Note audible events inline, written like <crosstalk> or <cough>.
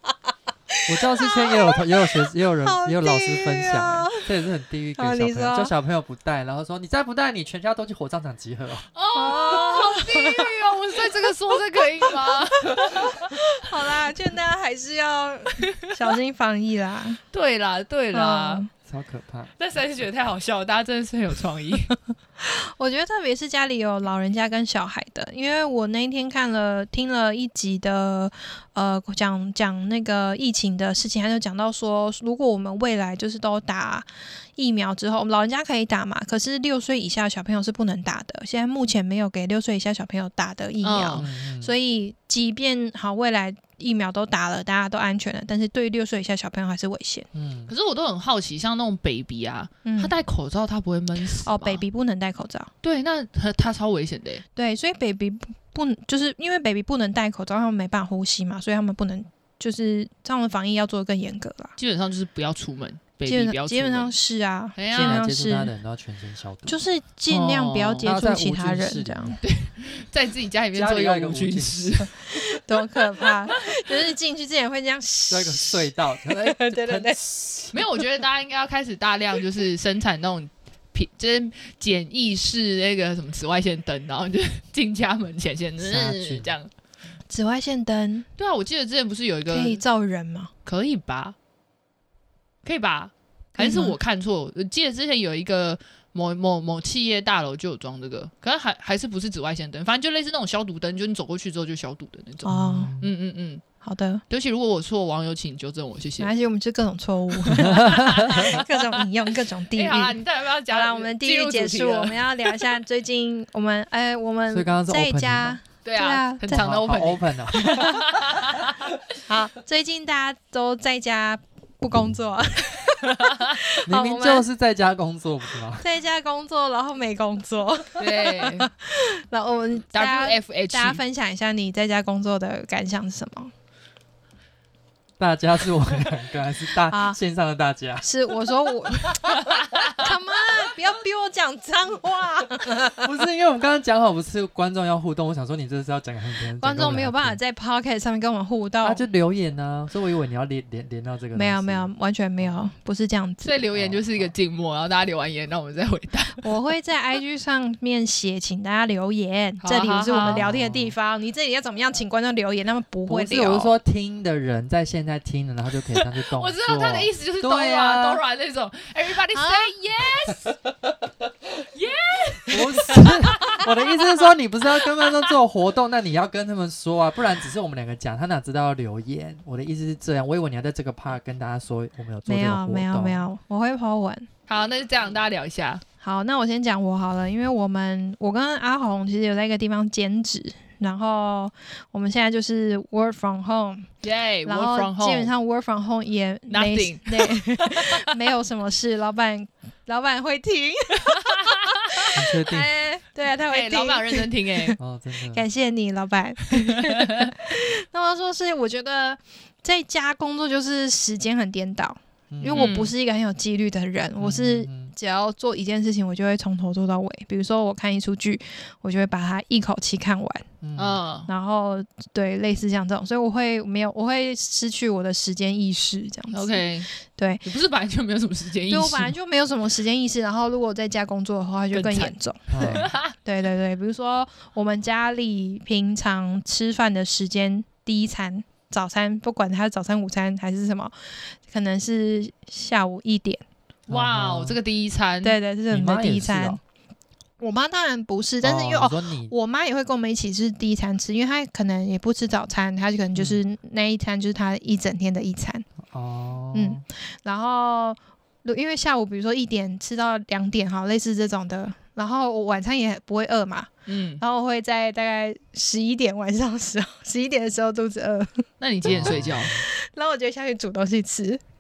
我知道之前也有 <laughs> 也有学也有人好也有老师分享、地狱哦，欸这也是很地狱给好小你朋友，说叫小朋友不带，然后说你再不带，你全家都去火葬场集合、哦。哦。好地狱 <laughs> 哦！我在这个说这可以吗？ <laughs> 好啦，劝大家还是要小心防疫啦。对啦，对啦，嗯超可怕。 <laughs> 但实在是觉得太好笑了，大家真的是很有 <laughs> 创意。我觉得特别是家里有老人家跟小孩的，因为我那一天看了听了一集的，呃，讲讲那个疫情的事情，他就讲到说，如果我们未来就是都打疫苗之后，我们老人家可以打嘛，可是六岁以下的小朋友是不能打的，现在目前没有给六岁以下小朋友打的疫苗，嗯哦所以以即便好未来疫苗都打了，大家都安全了，但是对于六岁以下小朋友还是危险。嗯可是我都很好奇，像那种 baby 啊，嗯他戴口罩他不会闷死哦吗，baby 不能戴口罩。对，那他他超危险的耶。对，所以 baby 不不就是因为 baby 不能戴口罩，他们没办法呼吸嘛，所以他们不能就是这样的防疫要做的更严格啦。基本上就是不要出门基，baby 本不要上出基门。本上是啊，哎基呀本来上接触他的是人都要全身消毒，就是尽量不要接然后在触其无他菌人室这里样面，哦在自己家里面家做里要一个无无菌菌室， <laughs> 多可怕！就是进去之前会这样， <laughs> 要一个隧道， <laughs> 对对对，没有，我觉得大家应该要开始大量就是生产那种品，就是简易式那个什么紫外线灯，然后就进家门前先、杀嗯、菌这样。紫外线灯对啊，我记得之前不是有一个可以照人吗？可以吧？可以吧？可以还吗是我看错？我记得之前有一个某某某企业大楼就有装这个，可是还还是不是紫外线灯，反正就类似那种消毒灯，就你走过去之后就消毒的那种。哦，嗯嗯嗯，好的，尤其如果我错，网友请纠正我，谢谢没。关系，我们就各种 <laughs> 错误，各种引用，各种地哎狱。好啦，你到底要不要讲？好啦，我们地进狱入结主题束，哦了我们要聊一下最近我 <laughs> 们哎，我们所以刚刚是在 opening 家吗。对啊，对啊很在长的好好 open， open 啊， <laughs> 好，最近大家都在家不工作， <laughs> 明明就是在家工作，不是吗？在家工作，然后没工作。 <laughs> 对然后我们大家，WFH，大家分享一下你在家工作的感想是什么？大家是我们两个，还是 <laughs> 啊大线上的大家？是我说 <laughs> 我，Come on，不要逼我讲脏 <laughs> 话， <laughs> 不是，因为我们刚刚讲好，不是观众要互动，我想说你这是要讲给他们听，观众没有办法法，在 Pocket 上面跟我们互动他、，就留言啊，所以我以为你要连连连到这个，没有没有，，完全没有，不是这样子所以。留言就是一个静默，然后大家留完言，那我们再回答。 <laughs> 我会在 IG 上面写，请大家留言，好这里好是我们好聊天的地方，你这里要怎么样，请观众留言，他们不不会是，留。我是说听的人在现在听了，然后就可以上去哦 <laughs> 动作。我知道他的意思就是 Dora、对啊 Dora 那种，Everybody 啊 say yes，、不是，我的意思是说，你不是要跟观众做活动，那你要跟他们说啊，不然只是我们两个讲，他哪知道要留言？我的意思是这样，我以为你要在这个 part 跟大家说我们有做没这个活有动，没有没，有，我会 po 文。好，那就这样，大家聊一下。好，那我先讲我好了，因为我们我跟阿红其实有在一个地方兼职，然后我们现在就是 work from home，耶、w 然 o r k 后 from 基本 home。上 work from home 也没 Nothing 对，没 <laughs> 有什么事，老板老板会 <laughs> 听，你确定？哎，对啊，他哎、会听，老板有认真听哎、 <laughs> 哦，真的，感谢你，老 <laughs> 板。 <laughs> 那我要说是，我觉得在家工作就是时间很颠倒，嗯因因为我不是一个很有纪律的人，我是只要做一件事情，我就会从头做到尾。比如说，我看一出剧，我就会把它一口气看完，嗯嗯，然后对类似像这种，所以我会没有，我会失去我的时间意识这样子。 OK，对，你不是本来就没有什么时间意识嗯对吗？我本来就没有什么时间意识，然后如果在家工作的话，就更更惨严重。嗯对对对，比如说我们家里平常吃饭的时间，第一餐早餐，不管它是早餐、午餐还是什么，可能是下午一点。哇哦嗯，这个第一餐，对对，这是我你们的妈第也一是哦餐。我妈当然不是，但是因为哦你说你我妈也会跟我们一起是第一餐吃，因为她可能也不吃早餐，她就可能嗯就是那一餐就是她一整天的一餐。哦，嗯然后如因为下午比如说一点吃到两点哈，类似这种的，然后我晚餐也不会饿嘛，嗯，然后我会在大概十一点晚上的时候，十一点的时候肚子饿，那你几点 <laughs> 睡觉？然后我就下去煮东西吃